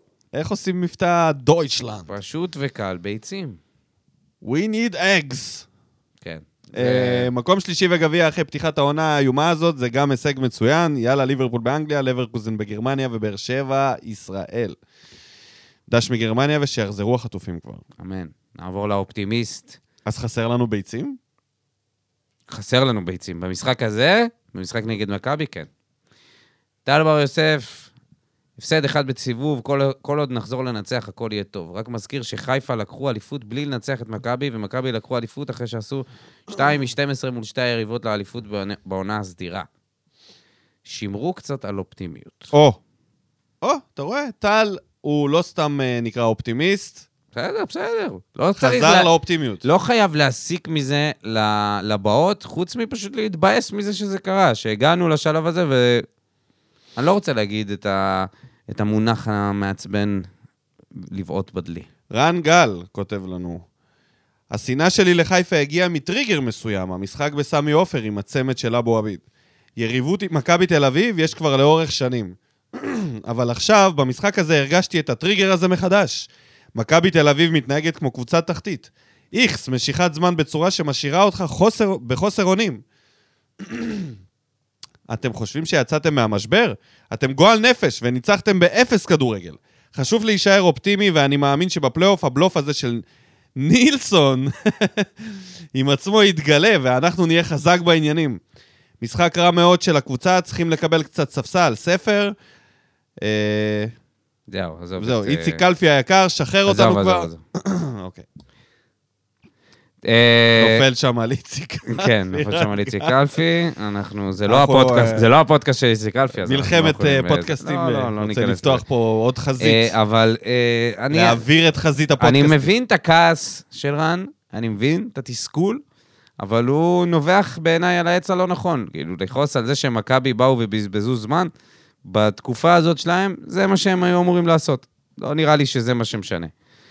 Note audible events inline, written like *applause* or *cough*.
איך עושים מבטא דויטשלנד? פשוט וקל ביצים. We need eggs. כן. אה, מקום שלישי בגביע אחרי פתיחת העונה האיומה הזאת, זה גם הישג מצוין. יאללה, ליברפול באנגליה, לברקוזן בגרמניה ובאר שבע, ישראל. דש מגרמניה ושיחזרו החטופים כבר. אמן. נעבור לאופטימיסט. אז חסר לנו ביצים? חסר לנו ביצים. במשחק הזה, במשחק נגד מכבי, כן. טל בר יוסף, הפסד אחד בסיבוב, כל, כל עוד נחזור לנצח, הכל יהיה טוב. רק מזכיר שחיפה לקחו אליפות בלי לנצח את מכבי, ומכבי לקחו אליפות אחרי שעשו 2 מ-12 מול שתי היריבות לאליפות בעונה- בעונה הסדירה. שמרו קצת על אופטימיות. או. או, אתה רואה? טל הוא לא סתם אה, נקרא אופטימיסט, בסדר, בסדר. לא צריך... חזר לה- לאופטימיות. לא חייב להסיק מזה ל- לבאות, חוץ מפשוט להתבאס מזה שזה קרה, שהגענו לשלב הזה, ואני לא רוצה להגיד את, ה... את המונח המעצבן לבעוט בדלי. רן גל כותב לנו, השנאה שלי לחיפה הגיעה מטריגר מסוים, המשחק בסמי עופר עם הצמד של אבו עביד. יריבות עם מכבי תל אביב יש כבר לאורך שנים. *clears throat* אבל עכשיו, במשחק הזה הרגשתי את הטריגר הזה מחדש. מכבי תל אביב מתנהגת כמו קבוצת תחתית. איכס, משיכת זמן בצורה שמשאירה אותך חוסר, בחוסר אונים. *clears throat* אתם חושבים שיצאתם מהמשבר? אתם גועל נפש וניצחתם באפס כדורגל. חשוב להישאר אופטימי, ואני מאמין שבפלייאוף הבלוף הזה של נילסון *laughs* עם עצמו יתגלה, ואנחנו נהיה חזק בעניינים. משחק רע מאוד של הקבוצה, צריכים לקבל קצת ספסל, ספר. אה, זהו, עזוב. זהו, את, איציק אה, קלפי היקר, שחרר אותנו עזוב, עזוב, כבר. עזוב. *laughs* אוקיי. אה, נופל שם על איציק. *laughs* כן, נופל שם על איציק קלפי, אנחנו, זה לא אנחנו, הפודקאסט, אה, זה לא הפודקאסט של איציק קלפי, אז אנחנו לא מלחמת יכולים, אה, אה, פודקאסטים, לא, לא, אה, לא רוצה ניכנס לפתוח לזה. פה עוד חזית, אה, אבל אה, אני... להעביר את חזית אני הפודקאסטים. מבין את הכעס של רן, אני מבין את התסכול, אבל הוא נובח בעיניי על העץ הלא נכון. כאילו, לכעוס על זה שמכבי באו ובזבזו זמן, בתקופה הזאת שלהם, זה מה שהם היו אמורים לעשות. לא נראה לי שזה מה שמשנה.